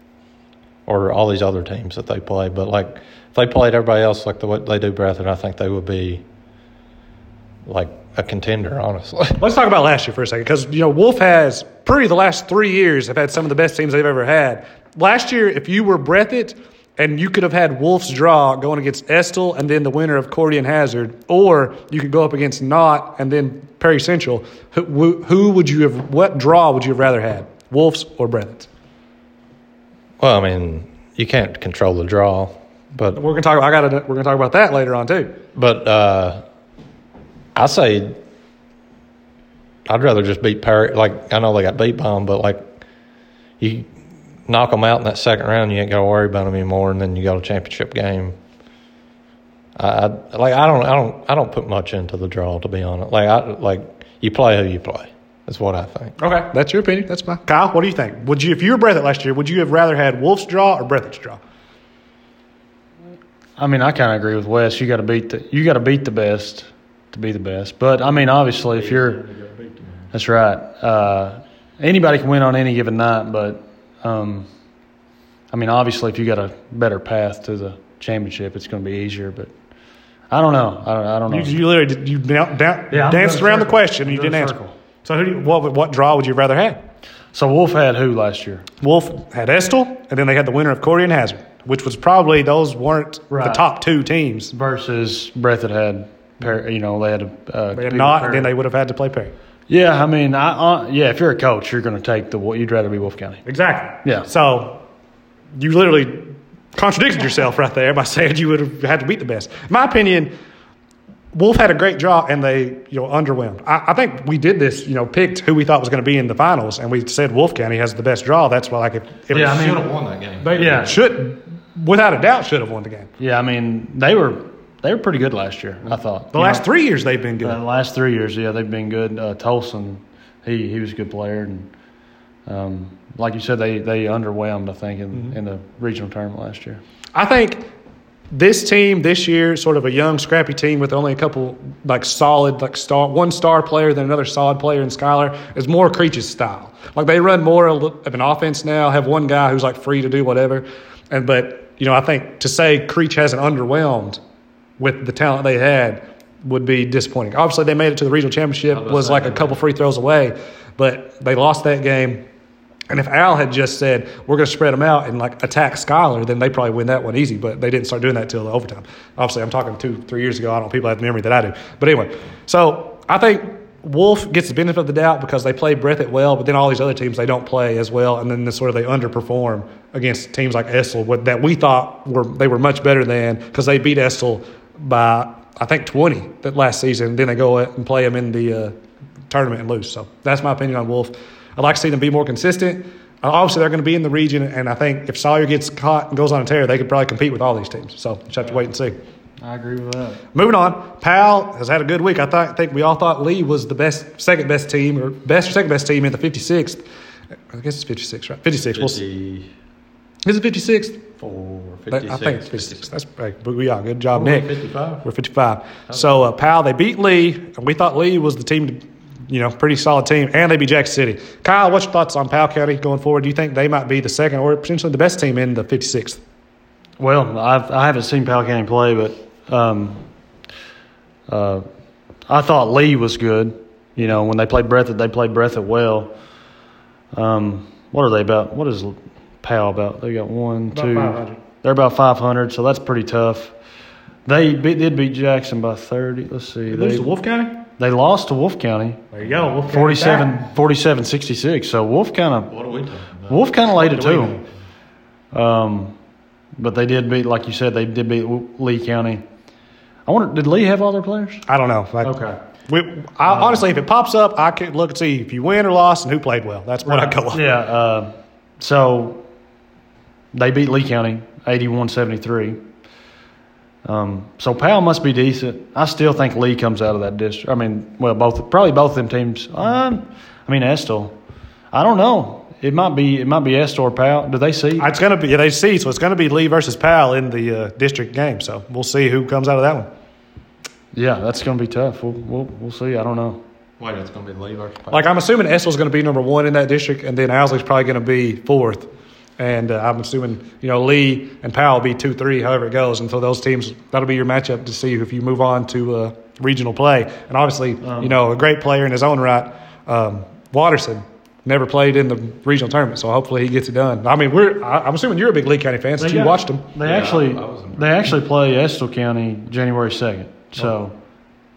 or all these other teams that they play. But like if they played everybody else like the way they do Breathitt, I think they would be like a contender, honestly. Let's talk about last year for a second, because you know Wolf has pretty the last three years have had some of the best teams they've ever had. Last year, if you were Breathitt and you could have had Wolf's draw going against Estill and then the winner of Cordy and Hazard, or you could go up against Knott and then Perry Central. Who, who would you have? What draw would you have rather had, Wolf's or Breathitt's? well, I mean, you can't control the draw, but We're gonna talk. I got. We're gonna talk about that later on too. but uh, I say I'd rather just beat Perry. Like I know they got beat by them, but like you knock them out in that second round, you ain't got to worry about them anymore, and then you got a championship game. I, I like I don't I don't I don't put much into the draw to be honest. Like I like you play who you play. That's what I think. Okay, that's your opinion. That's fine. Kyle, what do you think? Would you, if you were Breathitt last year, would you have rather had Wolf's draw or Breathitt's draw? I mean, I kind of agree with Wes. You got to beat the you got to beat the best to be the best. But I mean, obviously, if you're that's right. Uh, anybody can win on any given night, but um, I mean, obviously, if you got a better path to the championship, it's going to be easier. But I don't know. I don't, I don't know. You, you literally you down, down, Yeah, danced doing a around the question. and You I'm doing didn't a answer. So, who do you, what what draw would you rather have? so Wolf had who last year? Wolf had Estill, and then they had the winner of Corey and Hazard, which was probably those weren't the top two teams. Versus Breathitt had, Per- you know, they had a. Uh, They had Knott, and then they would have had to play Perry. Yeah, I mean, I uh, yeah. If you're a coach, you're going to take the. You'd rather be Wolf County. Exactly. Yeah. So you literally contradicted yourself right there by saying you would have had to beat the best. In my opinion, Wolf had a great draw and they, you know, underwhelmed. I, I think we did this, you know, picked who we thought was going to be in the finals, and we said Wolf County has the best draw. That's why, like, if, if Yeah, I mean- Should have won that game. they Yeah. should, without a doubt, should have won the game. Yeah, I mean, they were they were pretty good last year. I thought The You last know, three years they've been good. the last three years, yeah, they've been good. Uh, Tolson, he he was a good player, and um, like you said, they they underwhelmed. I think in Mm-hmm. in the regional tournament last year. I think this team this year, sort of a young, scrappy team with only a couple like solid, like star, one star player than another solid player in Skylar, is more Creech's style. Like they run more of an offense now. Have one guy who's like free to do whatever, and but you know I think to say Creech hasn't underwhelmed with the talent they had would be disappointing. Obviously, they made it to the regional championship, was like a couple free throws away, but they lost that game. And if Al had just said, we're going to spread them out and like attack Skylar, then they probably win that one easy. But they didn't start doing that till the overtime. Obviously, I'm talking two, three years ago. I don't know people have the memory that I do. But anyway, so I think Wolf gets the benefit of the doubt because they play Breathitt well, but then all these other teams, they don't play as well. And then the, sort of they underperform against teams like what- that we thought were they were much better than because they beat Estill by, I think, 20 that last season. Then they go and play them in the uh, tournament and lose. So that's my opinion on Wolf. I'd like to see them be more consistent. Uh, Obviously, they're going to be in the region, and I think if Sawyer gets caught and goes on a tear, they could probably compete with all these teams. So just have to wait and see. I agree with that. Moving on, Powell has had a good week. I thought, think we all thought Lee was the best, second best team, or best or second best team in the 56th. I guess it's 56, right? 56. We'll see. Is it 56th? 54, I think it's 56. That's right. But we are. Good job, We're Nick. 55. We're 55. So, uh, Powell, they beat Lee, and we thought Lee was the team, to, you know, pretty solid team, and they beat Jackson City. Kyle, what's your thoughts on Powell County going forward? Do you think they might be the second or potentially the best team in the 56th? Well, I've, I haven't seen Powell County play, but um, uh, I thought Lee was good. You know, when they played Breathitt, they played Breathitt well. Um, what are they about? What is Powell about? They got one, About two. 500. They're about 500, so that's pretty tough. They beat, did beat Jackson by 30. Let's see. They lose to Wolf County. they lost to Wolf County There you go. Wolf 47, 47 66. So Wolf kind of What are we talking about? Wolf kind of laid it do to them. Um, but they did beat, like you said, they did beat Lee County. I wonder, did Lee have all their players? I don't know. Like, Okay. We, I, honestly, if it pops up, I can look and see if you win or lost and who played well. That's what I go off. Yeah. Uh, so they beat Lee County 81 73. Um, so Powell must be decent. I still think Lee comes out of that district. I mean, well, both probably both of them teams. Um, I mean, Estill. I don't know. It might be it might be Estill or Powell. Do they see? It's going to be, yeah, they see, so it's going to be Lee versus Powell in the uh, district game. So we'll see who comes out of that one. yeah, that's going to be tough. We'll, we'll we'll see. I don't know. Wait, it's going to be Lee versus Powell. Like, I'm assuming Estill's going to be number one in that district, and then Owsley's probably going to be fourth. And uh, I'm assuming, you know, Lee and Powell will be two, three, however it goes. And so those teams, that'll be your matchup to see if you move on to uh, regional play. And obviously, you know, a great player in his own right, um, Watterson, never played in the regional tournament. So hopefully he gets it done. I mean, we're, I, I'm assuming you're a big Lee County fan since you got- watched them. They Yeah, actually I was impressed. they actually play Estill County January second. So